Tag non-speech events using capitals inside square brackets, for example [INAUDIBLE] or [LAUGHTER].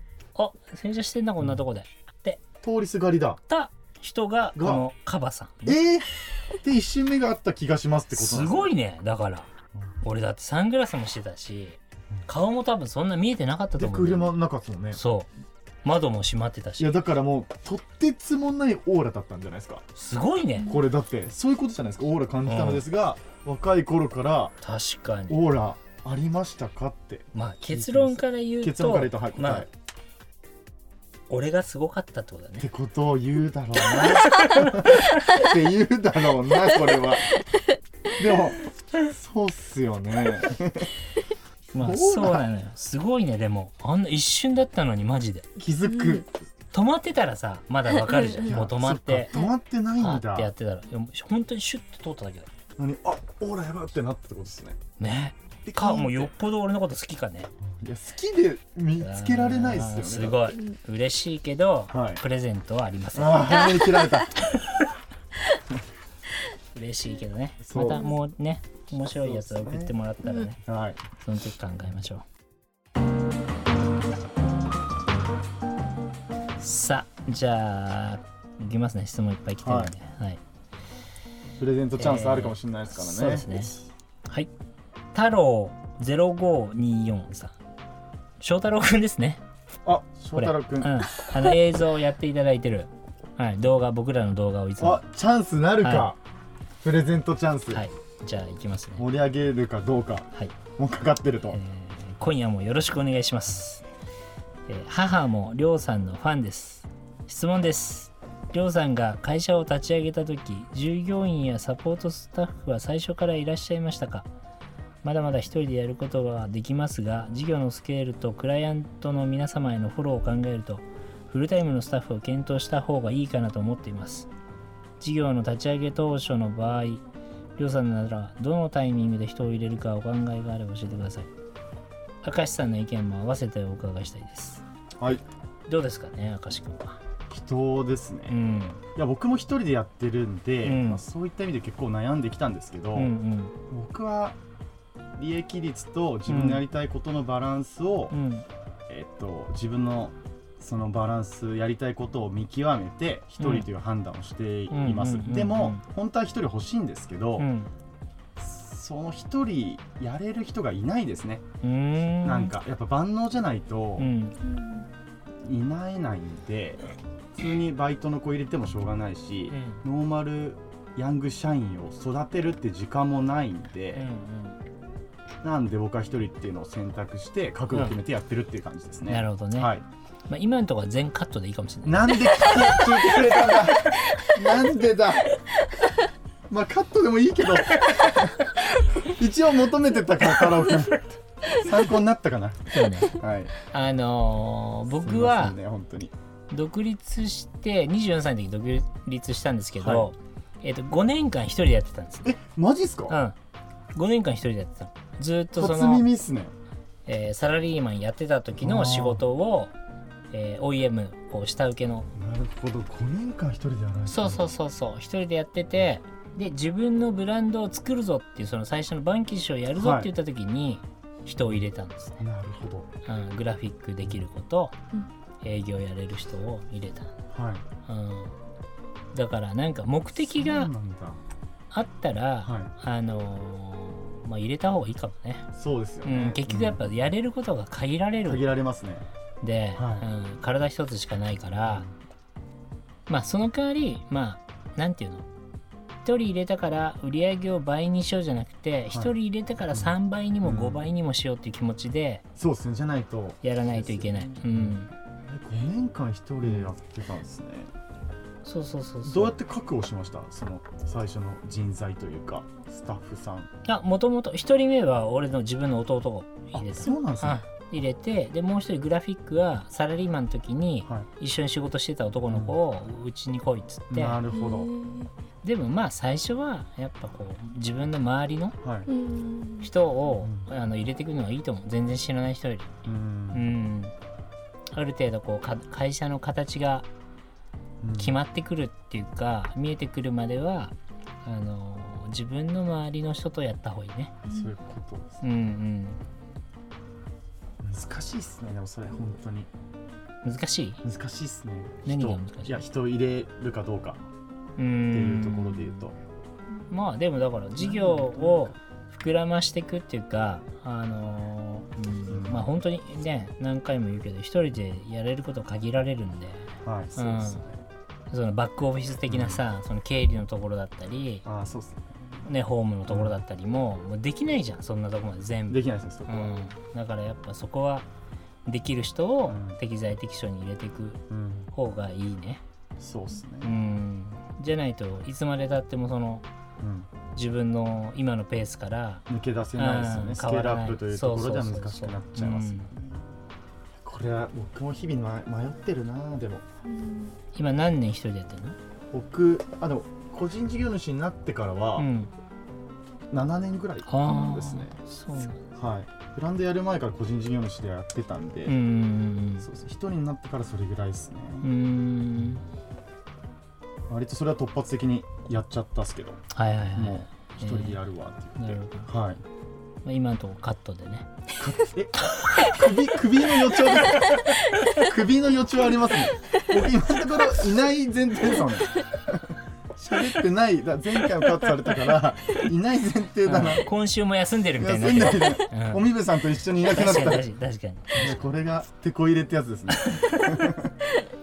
あ洗車してんなこんなとこで、通りすがりだた人がこがのカバさんね、ええで一瞬目があった気がしますってことすいごいねだから俺だってサングラスもしてたし顔も多分そんな見えてなかったとで思うんだよ車の中ですもんねそう窓も閉まってたいしやだからもうとってつもないオーラだったんじゃないですかすごいねこれだってそういうことじゃないですかオーラ感じたのですが、若い頃から確かにオーラありましたかってまあ結論から言うと結論から言うとはい答え、まあ俺がすごかったってことだっねてことを言うだろうなって言うだろうなこれはでもそうっすよねまあどうだそうなのよすごいねでもあんな一瞬だったのにマジで気づく、止まってたらさまだわかるじゃんいやもう止まってそっか止まってないあんってやっだてたらいやもう本当にシュッと通っただけだ何あオーラやばいってなったってことですねねでかもううよっぽど俺のこと好きかねいや好きで見つけられないっあーすすよねごい嬉しいけど、はいプレゼントはありませんああに切られた嬉しいけどねそまうたもうね面白いやつを送ってもらったらねはいその時考えましょうさあじゃあいきますね質問いっぱい来てるんではい、はいプレゼントチャンスあるかもしれないですからね、そうですねはい、太郎0524さん翔太郎くんですねあ翔これ太郎くん、うん、あの映像をやっていただいてる、はい、動画僕らの動画をいつもあチャンスなるか、はプレゼントチャンス、はいじゃあいきますね盛り上げるかどうかはいもうかかってると、えー今夜もよろしくお願いします、えー母もりょうさんのファンです質問ですりょうさんが会社を立ち上げた時従業員やサポートスタッフは最初からいらっしゃいましたかまだまだ一人でやることはできますが事業のスケールとクライアントの皆様へのフォローを考えるとフルタイムのスタッフを検討した方がいいかなと思っています事業の立ち上げ当初の場合りょうさんならどのタイミングで人を入れるかお考えがあれば教えてください明石さんの意見も合わせてお伺いしたいですはいどうですかね明石君は人ですね、ういんや僕も一人でやってるんで、うんまあ、そういった意味で結構悩んできたんですけど、うん僕は利益率と自分のやりたいことのバランスを、うんうんえっと、自分のそのバランスやりたいことを見極めて一人という判断をしています、うんうんうんうんでも本当は一人欲しいんですけど、うんその一人やれる人がいないですね、うーんなんかやっぱ万能じゃないとうんいないないんで、普通にバイトの子入れてもしょうがないしうんう、んノーマルヤング社員を育てるって時間もないんうで、んなんで僕は一人っていうのを選択して覚悟を決めてやってるっていう感じですね、なるほどね、はいまあ、今のところは全カットでいいかもしれないなんで聞いて聞いてくれたん [LAUGHS] だなんでだまあカットでもいいけど一応求めてたから太郎君参考になったかなそうねはいあの [LAUGHS] ー僕すいませはんね本当に独立して24歳の時独立したんですけど、はえっと5年間一人でやってたんですえマジっすうかん5年間一人でやってたのずーっとそ初の耳っすねえーサラリーマンやってた時の仕事を、えー OEM こう下請けのなるほど5年間一人でやらないそうそうそうそう一人でやっててで自分のブランドを作るぞっていうその最初のバンキッシュをやるぞって言った時に人を入れたんですね、うなるほどうん、グラフィックできること、うん営業やれる人を入れた、はいうん、だからなんか目的そがうなんだあったら、はいあのーまあ入れた方がいいかもね、そうですようね、ん、結局やっぱやれることが限られうんる限られますねで、はいうん、体一つしかないから、まあその代わりまあなんていうの1人入れたから売り上げを倍にしようじゃなくて1人入れたから3倍にもうん5倍にもしようっていう気持ちでそうですねじゃないとやらないといけない、うん、え5年間一人でやってたんですねそうそうそうそうどうやって確保しましたその最初の人材というかスタッフさんいやもともと1人目は俺の自分の弟をあ入れたそうなんですねあ入れてでもう1人グラフィックはサラリーマンの時には一緒に仕事してた男の子をうちに来いっつっいて、なるほどでもまあ最初はやっぱこう自分の周りのはいうん人を、うあの入れていくのがいいと思う全然知らない人よりううんんある程度こうか会社の形が決まってくるっていうか見えてくるまではあの自分の周りの人とやった方がいいねそういうことですうんうん難しいっすねでもそれ本当に難しい難しいっすね何が人難しいいや人を入れるかどうかってっていいうところで言うとまあでもだから事業を膨らましていくっていうかあのーうんまあ本当にね何回も言うけど一人でやれること限られるんではいそうですねそのバックオフィス的なさ、その経理のところだったり、ああそうっすねね、ホームのところだったりももうできないじゃんそんなとこまで全部、できないですねそこうはん、だからやっぱそこはできる人をうん適材適所に入れていくうん方がいいね、そうっすうねん、じゃないといつまでたってもそのうん自分の今のペースから抜け出せないですようんねスケールアッ変わらなプいというところではそうそうそう難そしうくなっちゃいますよねこれは僕も日々ま迷ってるなでも今何年一人でやってるの僕あの個人事業主になってからはうん、 7年ぐらいかあなあですね、そうなんだはいブランドやる前から個人事業主でやってたんで、うんうんそうそう一人になってからそれぐらいですね、うんうん割とそれは突発的にやっちゃったっすけど、はいはいはいもう一人でやるわって言なるっほて、どはいまあ今のとこカットでねえ首首の予兆 [LAUGHS] です首の予兆ありますね僕今のところいない前提ですもんね [LAUGHS] 喋ってないだ前回もカットされたからいない前提だなうん今週も休んでるみたいにな休ってんるでるうんおみべさんと一緒にいなくなっ確たかにい確かに確かにやこれがてこ入れってやつですね